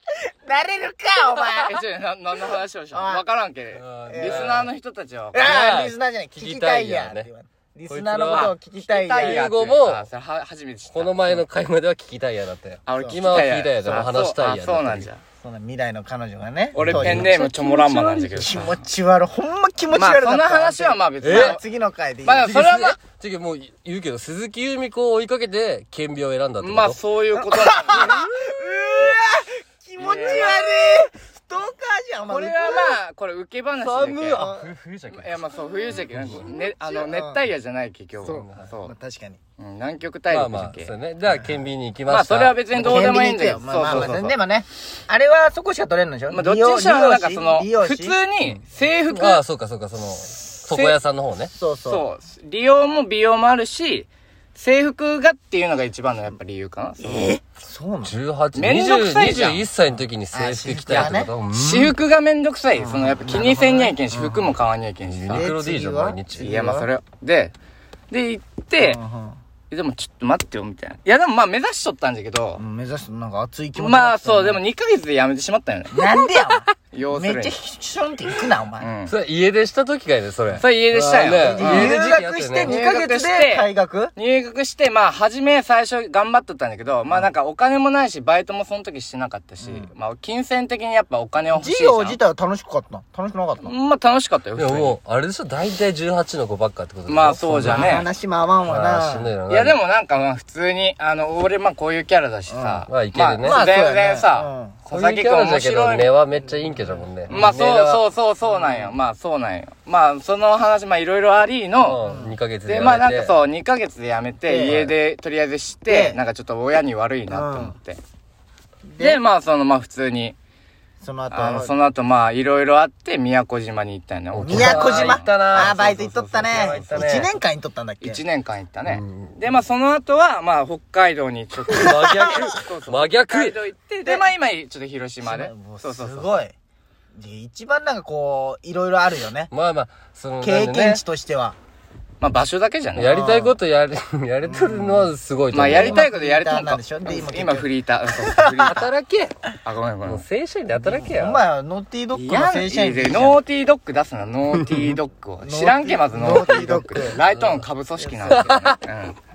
なれるかお 前え、ちょ、な、何の話をしたのおいわからんけど。あリスナーの人たちは。ああリスナーじゃない聞聞ききたたいいややってね言われるリスナーのことを聞きたいタイやヤっやて英語もあそれは初めて知った。この前の会話では聞きたいやだってあ、俺聞き今はたいや。聞きたいやでもあそう話したいやあ、そうなんじゃ。その未来の彼女がね俺当時ペンネームチョモランマなんだけど気さ。持ち悪いほんま気持ちまあ、悪かそったの話はまあ別に。まあ次の回でいいまあそれはまあ、ちょもう言うけど鈴木由美子を追いかけて顕微を選んだってことまあそういうことなんだ。気持ち悪いストーカーじゃんお前これはまあ、これ受け話だけど。寒いあふ冬じゃんいやまあそう冬じゃけどねあの熱帯夜じゃないけ今日そうそまあう確かにうん南極大まあ陸まじゃあけそうねじゃあ顕微に行きままあしたそれは別にどうでもいいんだけど顕微そうそう鏡行くよまあまあそうそまあうでもねあれはそこしか取れるんでしょまあ、どっちにしろなんかその、美容師普通に制服、ああそうかそうかその床屋さんの方ねそうそうそう、利用も美容もあるし、制服がっていうのが一番のやっぱ理由かな。そのそうなの18めんどくさいじゃん21歳の時に制服着たいってことうん私服がめんどくさい。そのやっぱ気にせんにゃいけんし、服も買わんにゃいけんしさユニ。クロでいいじゃん次は毎日いや、まあそれ、で、で行って、えでもちょっと待ってよ、みたいな。いや、でもまあ目指しとったんだけどう、ん目指すなんか熱い気持ちまあそう、ででも2ヶ月で辞めてしまったよね。なんでやお要する前めっにちゃ。シュンって行くなお前うん。それ家出した時かいねそれそれ家出したようわねうん家出留時期あっ学したてよね2ヶ月で退学入学して、まあ、初め最初頑張っとったんだけど、まあなんかお金もないし、バイトもその時してなかったし、まあ金銭的にやっぱお金を欲しいじ授ゃん。業自体は楽しかった楽しくなかったまあ楽しかったよ、で普も通に。もうあれでしょ大体18の子ばっかってことでしょまあそうじゃね。話も合わんわああしんどいなないやでもなんかまあ普通に、あの、俺まあこういうキャラだしさ、うんまあいけるねまあまあそう全だね然さ、小こういう崎キ君ャラだ面けど白い根はめっちゃ陰キャじゃもんねまあそうそううそうそうなんよ。まあそうなんよ。まあその話、まあいろいろありの、 2ヶ月でで、まあなんかうそう、2ヶ月で辞めて、で家でとりあえずしてで、なんかちょっと親に悪いなと思って。でで、まあその、まあ普通に、その後あの、その後、まあ、いろいろあって、宮古島に行ったよね。沖宮縄古島行ったなああバイト行っとったねそうそうそうそう1年間行っとったんだっけ一年間行ったねう。で、まあ、その後は、まあ、北海道にちょっと。真そうそ逆う真北海逆道行って、で、まあ、今、ちょっと広島で。もそうそうすそう。ごいで一番なんかこういろいろあるよねまあまあその経なんでね験値としてはまあ、場所だけじゃやね。りたいことやりやれとる のはすごいと思うまあ、やりたいことやりたいフリーターなんでしょで今今、フリーター。 そうそうフリーター。働けあ、ごめんごめ。もうん正社員で働けおや前はノーティードッグの正社員いやいでやノーティードッグ出すな、ノーティードッグ を。知らんけ、まずノーティードッノーティードッグ。ライトオン株組織なんだけどね。 うん